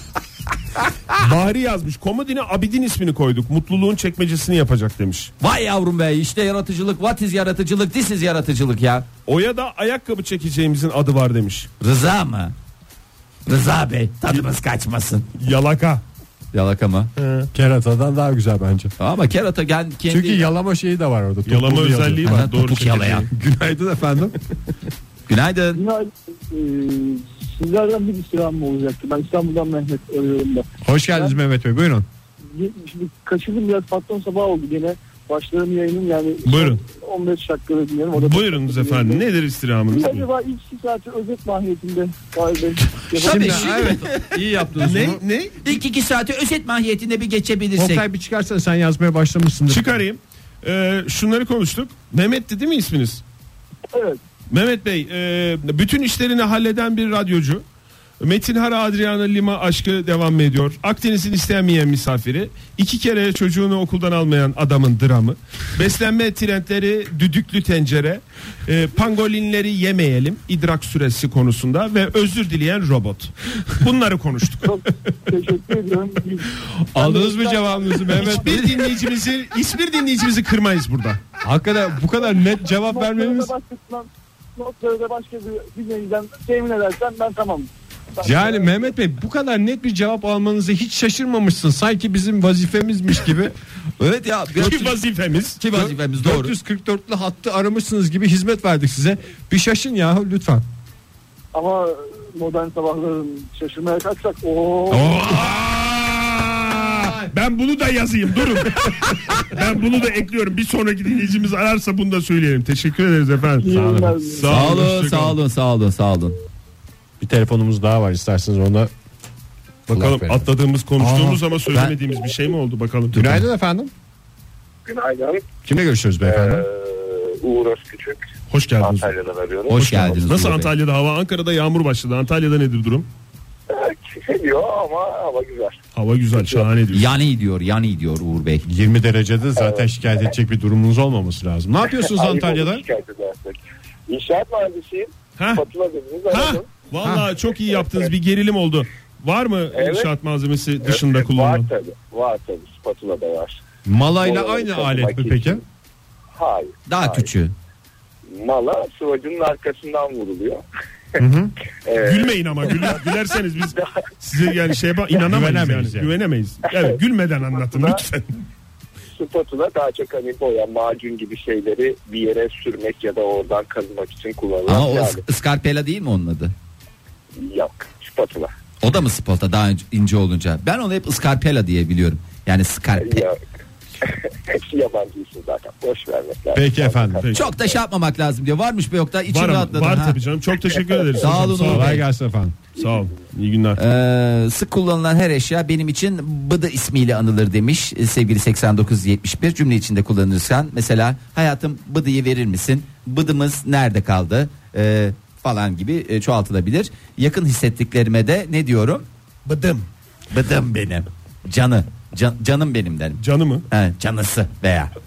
Bahri yazmış. Komodine Abidin ismini koyduk. Mutluluğun çekmecesini yapacak demiş. Vay yavrum be işte yaratıcılık what is yaratıcılık this is yaratıcılık ya. Oya da ayakkabı çekeceğimizin adı var demiş. Rıza mı? Rıza Bey tadımız kaçmasın. Yalaka. Yalaka mı? Keratadan daha güzel bence. Ama kerata gel kendi... Çünkü yalama şeyi de var orada. topuklu Yalama yalıyor. özelliği Aha, var. Doğru topuk yalayan. Günaydın efendim. Günaydın. Günaydın. Ee, sizlerden bir istirham olacaktı. Ben İstanbul'dan Mehmet arıyorum da. Hoş geldiniz Mehmet Bey buyurun. Ye- Şimdi kaçırdım biraz patron sabah oldu gene. Başlarım yayınım yani. Buyurun. 15 dakikada dinliyorum. O da- Buyurunuz efendim. Nedir istirhamınız? Acaba ilk iki saati özet mahiyetinde Fahir Bey. Tabii, Şimdi, şimdi- evet, iyi yaptınız Ne? bunu. Ne? İlk iki saati özet mahiyetinde bir geçebilirsek. Oktay bir çıkarsan sen yazmaya başlamışsındır. Çıkarayım. Ee, şunları konuştuk. Mehmet'ti değil mi isminiz? Evet. Mehmet Bey e, bütün işlerini halleden bir radyocu. Metin Hara Adriana Lima aşkı devam ediyor. Akdeniz'in istenmeyen misafiri. iki kere çocuğunu okuldan almayan adamın dramı. Beslenme trendleri düdüklü tencere. E, pangolinleri yemeyelim idrak süresi konusunda ve özür dileyen robot. Bunları konuştuk. Çok teşekkür ediyorum. Biz- Aldınız mı cevabınızı Mehmet Bey? Hiçbir dinleyicimizi, hiçbir dinleyicimizi kırmayız burada. Hakikaten bu kadar net cevap vermemiz Notları da başkasından- Notları da başka bir dinleyiciden temin edersen ben tamam. Yani Mehmet Bey bu kadar net bir cevap almanıza hiç şaşırmamışsın. Sanki bizim vazifemizmiş gibi. Evet ya. Ki vazifemiz. Ki vazifemiz doğru. 444'lü hattı aramışsınız gibi hizmet verdik size. Bir şaşın ya lütfen. Ama modern sabahların şaşırmaya kalksak o Ben bunu da yazayım durun. ben bunu da ekliyorum. Bir sonraki dinleyicimiz ararsa bunu da söyleyelim. Teşekkür ederiz efendim. Sağ olun. Sağ olun, hoşça sağ kalın. olun, sağ olun, sağ olun. Bir telefonumuz daha var isterseniz ona. Bakalım Kulak verin. atladığımız konuştuğumuz Aa, ama söylemediğimiz bir şey mi oldu bakalım. Günaydın efendim. Günaydın. Kimle görüşüyoruz Ee, beyefendi? Uğur Özküçük. Hoş geldiniz. Antalya'dan arıyorum. Hoş, geldiniz. Nasıl Uğur Bey. Antalya'da hava? Ankara'da yağmur başladı. Antalya'da nedir durum? Seviyor Ee, ama ama güzel. Hava güzel, şahane diyor. Yani diyor, yani diyor Uğur Bey. 20 derecede zaten şikayet edecek bir durumunuz olmaması lazım. Ne yapıyorsunuz Ayıp Antalya'da? olur şikayet edersek. İnşaat mühendisiyim. Hah. Fatura dediniz Ha, aradım. vallahi çok iyi yaptınız. Bir gerilim oldu. Var mı Evet. inşaat malzemesi dışında Evet, E, Var kullanılan? tabii. Var tabii. Spatula da var. Malayla Oraya aynı takmak alet mi için. peki? Hayır. Daha hayır. küçüğü. Mala sıvacının arkasından vuruluyor. Evet. Gülmeyin ama güler, gülerseniz biz size yani şeye bak- inanamayız Güvenemeyiz yani. yani. Güvenemeyiz. Evet gülmeden anlatın lütfen. Spatula daha çok hani boya, macun gibi şeyleri bir yere sürmek ya da oradan kazımak için kullanılan Ama o bir ıs- ıskarpela değil mi onun adı? alet. Yok. Spatula. O da mı spota daha ince- ince olunca? Ben onu hep ıskarpela diye biliyorum. Yani skarpe. Yok. Hepsi yabancı isim zaten. Boş vermek lazım. Peki efendim. Peki. Çok da şey yapmamak lazım diyor. Varmış be yok da içim var ama, rahatladı. var ha. tabii canım. Çok teşekkür ederiz. Sağ olun Sağ Uğur olun. Kolay gelsin efendim. Sağ olun. İyi günler. Ee, sık kullanılan her eşya benim için Bıdı ismiyle anılır demiş Ee, sevgili 8971 cümle içinde kullanırsan mesela hayatım Bıdı'yı verir misin Bıdımız nerede kaldı Ee, falan gibi e, çoğaltılabilir yakın hissettiklerime de ne diyorum Bıdım Bıdım benim canı Can- canım benim derim Canı mı? He, canısı veya